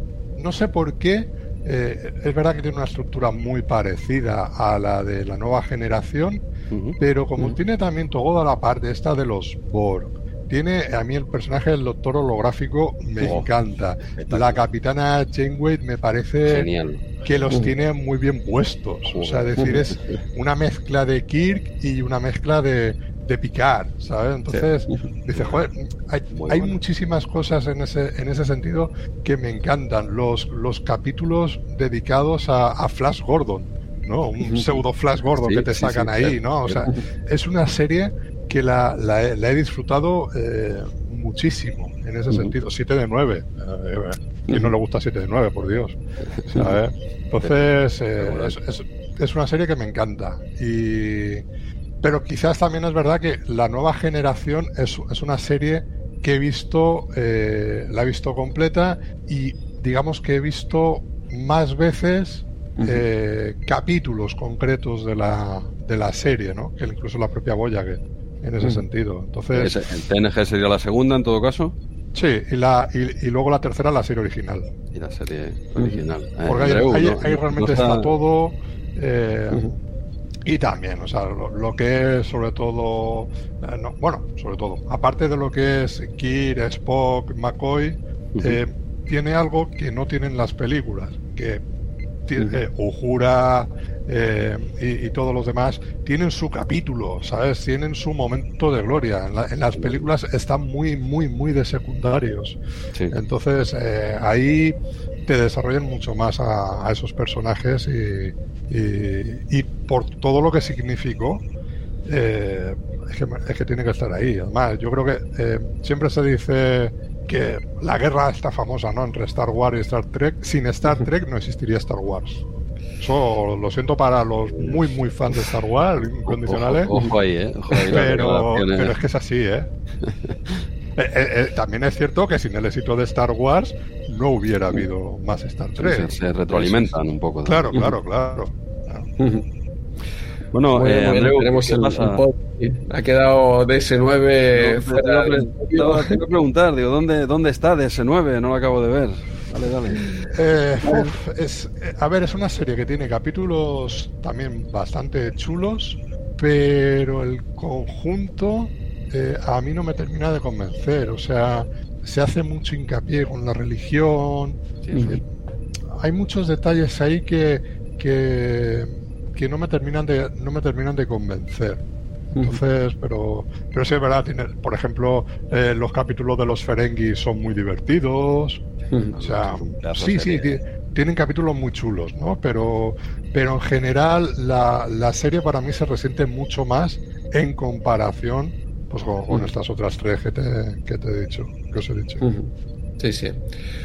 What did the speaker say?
no sé por qué. Eh, es verdad que tiene una estructura muy parecida a la de la nueva generación, pero como tiene también toda la parte esta de los Borg, tiene a mí el personaje del doctor holográfico me oh, encanta. La capitana Janeway me parece que los tiene muy bien puestos. O sea, decir, es una mezcla de Kirk y una mezcla de, de Picard, ¿sabes? Entonces, dice, joder, hay, muchísimas cosas en ese, en ese sentido que me encantan. Los, los capítulos dedicados a, Flash Gordon, ¿no? Un pseudo Flash Gordon que te sacan ahí, ¿no? O sea, es una serie que la, la, he, disfrutado eh, muchísimo en ese sentido. 7 de 9. Eh, ¿Quién no le gusta 7 de 9, por Dios? Entonces, eh, es, es, una serie que me encanta. Y, pero quizás también es verdad que la nueva generación es, es una serie que he visto, eh, la he visto completa y digamos que he visto más veces capítulos concretos de la, de la serie, ¿no? Que incluso la propia Voyager en ese sentido. Entonces, ¿El TNG sería la segunda en todo caso? Sí, y, la, y, luego la tercera la serie original. Y la serie original. Eh, Porque ahí, realmente está... todo. Eh, y también, o sea, lo, que es sobre todo, eh, bueno, sobre todo, aparte de lo que es Kir, Spock, McCoy, tiene algo que no tienen las películas, que tiene, Ujura, eh, y, todos los demás tienen su capítulo, ¿sabes? Tienen su momento de gloria. En, las películas están muy, muy, muy de secundarios. Entonces, eh, ahí te desarrollan mucho más a, esos personajes y, y, por todo lo que significó. Eh, es, que, es, que, tiene que estar ahí. Además, yo creo que siempre se dice que la guerra está famosa, ¿no? Entre Star Wars y Star Trek. Sin Star Trek no existiría Star Wars. Eso lo siento para los muy, muy fans de Star Wars, incondicionales. Ojo, ahí, ¿eh? pero, pero es que es así, ¿eh? Eh, ¿eh? eh, también es cierto que sin el éxito de Star Wars no hubiera habido más Star Trek. se, retroalimentan un poco. Claro, claro, claro. Bueno, tenemos el, ha quedado DS9 no, Tengo que preguntar, digo, ¿dónde, ¿dónde está DS9? No lo acabo de ver. Dale, dale. Eh, es, a ver, es una serie que tiene capítulos también bastante chulos, pero el conjunto eh, a mí no me termina de convencer. O sea, se hace mucho hincapié con la religión. hay muchos detalles ahí que, que, que, no me terminan de no me terminan de convencer. Entonces, pero, pero sí es verdad, tiene, por ejemplo, los capítulos de los Ferengi son muy divertidos. O sea, sí, sí, tienen capítulos muy chulos, ¿no? Pero, pero en general la, la serie para mí se resiente mucho más en comparación pues, con, estas otras tres que te, que te, he dicho, que os he dicho. Sí, sí.